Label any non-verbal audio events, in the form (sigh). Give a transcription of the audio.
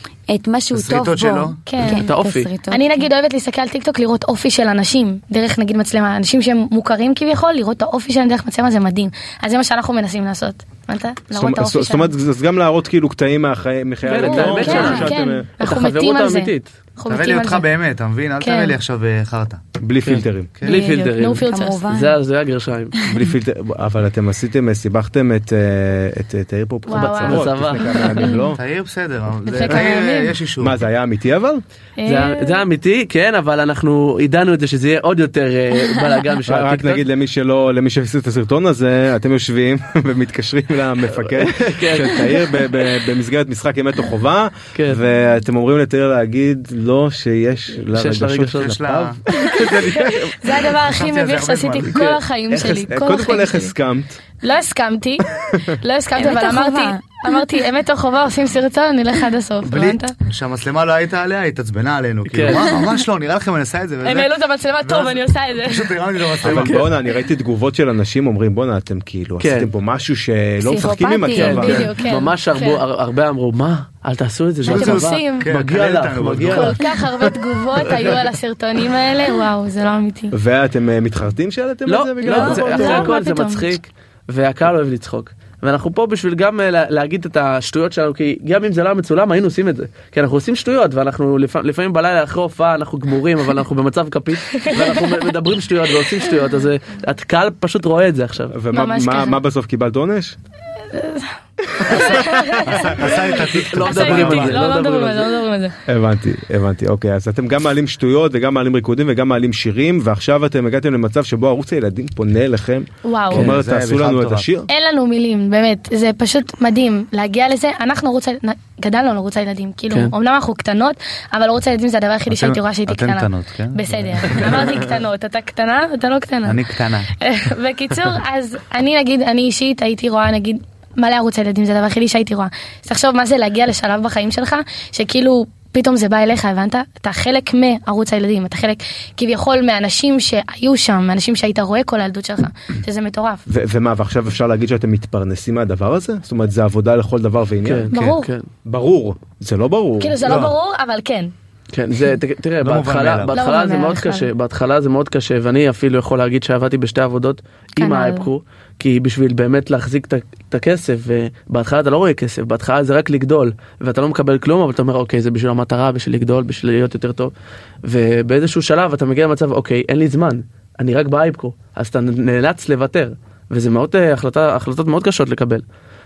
את מה שהוא טוב הסריטות בו. שלו. כן. כן, את האופי. הסריטות, אני כן. נגיד אוהבת להסתכל על טיקטוק לראות אופי של אנשים, דרך נגיד מצלמה, אנשים שהם מוכרים כביכול, לראות את האופי שלהם דרך מצלמה זה מדהים. אז זה מה שאנחנו מנסים לעשות. הבנת? זאת להראות את אומרת- האופי זאת אומרת שלהם. אז גם להראות כאילו קטעים מהחיי- מחיי כן, את הלילה. האמת כן, שלנו. שאתם, אה, את אנחנו החברות מתים על זה. האמיתית. אנחנו תראה לי מתים על אותך זה. באמת, אתה מבין? אל כן. תראה לי עכשיו אה, חרטא. בלי כן. פילטרים. בלי בדיוק, פילטרים. no filters. כמובן. זה- זה הגרשיים. בלי פילטר, אבל אתם עשיתם, אה, סיבכתם את אה, את- את העיר פה וואו, וואו. בצרות בצבא. לפני כמה ימים, (laughs) לא? תעיר בסדר, אבל לפני כמה תעיר אה, ימים. יש אישור. מה זה היה אמיתי אבל? אה, זה היה- אה, זה היה אמיתי כן אבל אנחנו ידענו את זה שזה יהיה עוד יותר אה, (laughs) בלאגן של רק הטיקטוק. נגיד למי שלא, למי שהפסיד את הסרטון הזה, אתם יושבים (laughs) ומתקשרים (laughs) למפקד של תאיר ב- ב- במסגרת משחק אמת או חובה, כן. ואתם אומרים לתאיר להגיד לא שיש לה שיש לה רגשות רגשות. יש לה... זה הדבר הכי חשבתי על זה מביך הרבה שעשיתי זמן. כל החיים איך שלי. הס- כל קודם כל החיים איך שלי. הסכמת? לא הסכמתי, לא הסכמתי, אמת אבל או חובה? אמרתי, אמרתי, אמת או חובה עושים סרטון, נלך עד הסוף, בלי... הבנת? שהמצלמה לא הייתה עליה, היא התעצבנה עלינו. כאילו, כן. מה, ממש לא, נראה לכם אני עושה את זה. וזה. הם העלו את המצלמה, טוב, ואז- אני עושה את זה. פשוט הרמתי את המצלמה. אבל בואנה אני ראיתי תגובות של אנשים אומרים בואנה אתם כאילו כן. עשיתם פה משהו שלא משחקים עם פסיכופטי, הצבא. בדיוק. כן, ממש כן. הרבו- הר- הרבה אמרו מה אל תעשו את זה. זה אתם צבא." עושים? כן, מגיע תעיר לך אותנו, מגיע נכון. כל לך. כך הרבה תגובות היו על הסרטונים האלה, וואו, זה לא אמיתי. ואתם אה, מתחרטים שהעליתם את לא זה בגלל לא, זה? זה- לא, אחרי מה הכל זה פתאום? מצחיק והקהל אוהב לצחוק. ואנחנו פה בשביל גם אה, לה- להגיד את השטויות שלנו כי גם אם זה לא היה מצולם היינו עושים את זה כי אנחנו עושים שטויות ואנחנו לפ- לפעמים בלילה אחרי הופעה אנחנו גמורים אבל אנחנו במצב כפית ואנחנו מדברים שטויות ועושים שטויות אז אה, הקהל פשוט רואה את זה עכשיו. ומה ממש מה- ככה. מה בסוף קיבלת עונש? עשה את הטיקטוק. לא עשה מדברים איתי, על זה, לא, לא מדברים על זה, לא מדברים על זה. כן. הבנתי הבנתי אוקיי אז אתם גם מעלים שטויות וגם מעלים ריקודים וגם מעלים שירים ועכשיו אתם הגעתם למצב שבו ערוץ הילדים פונה אליכם וואו. הוא אומר זה תעשו בכלל לנו את מטורף." השיר. אין לנו מילים, באמת, זה פשוט מדהים להגיע לזה. אנחנו ערוץ, ה- גדלנו על ערוץ הילדים, כאילו, כן. אמנם אנחנו קטנות, אבל ערוץ הילדים זה הדבר היחידי אתם- שהייתי רואה שהייתי אתן קטנה. קטנות, כן? (laughs) בסדר, אמרתי קטנות, אתה קטנה, אתה לא קטנה. (laughs) אני קטנה. בקיצור, אז אני נגיד, אני אישית הייתי רואה נגיד מלא ערוץ הילדים, זה הדבר היחידי שהייתי רואה. אז תחשוב מה זה להגיע לשלב בחיים שלך, שכאילו פתאום זה בא אליך, הבנת? אתה חלק מערוץ הילדים, אתה חלק כביכול מהאנשים שהיו שם, מהאנשים שהיית רואה כל הילדות (clears throat) שלך, שזה מטורף. ו- ומה ועכשיו אפשר להגיד שאתם מתפרנסים מהדבר הזה? זאת אומרת זה עבודה לכל דבר ועניין? כן, ברור. כן, כן. ברור. זה לא ברור. כאילו זה לא ברור, אבל כן. כן, זה, ת- תראה, לא מובן בהתחלה, מאליו. לא בהתחלה מובן זה מאליו מאוד בכלל. קשה, בהתחלה זה מאוד קשה, ואני אפילו יכול להגיד שעבדתי בשתי עבודות עם כנ"ל. האייפקו, כי בשביל באמת להחזיק את ה- את הכסף, ובהתחלה אתה לא רואה כסף, בהתחלה זה רק לגדול, ואתה לא מקבל כלום, אבל אתה אומר, אוקיי, זה בשביל המטרה, בשביל לגדול, בשביל להיות יותר טוב, ובאיזשהו שלב אתה מגיע למצב, אוקיי, אין לי זמן, אני רק באייפקו, אז אתה נאלץ לוותר, וזה מאוד אה, החלטה, החלטות מאוד קשות לקבל.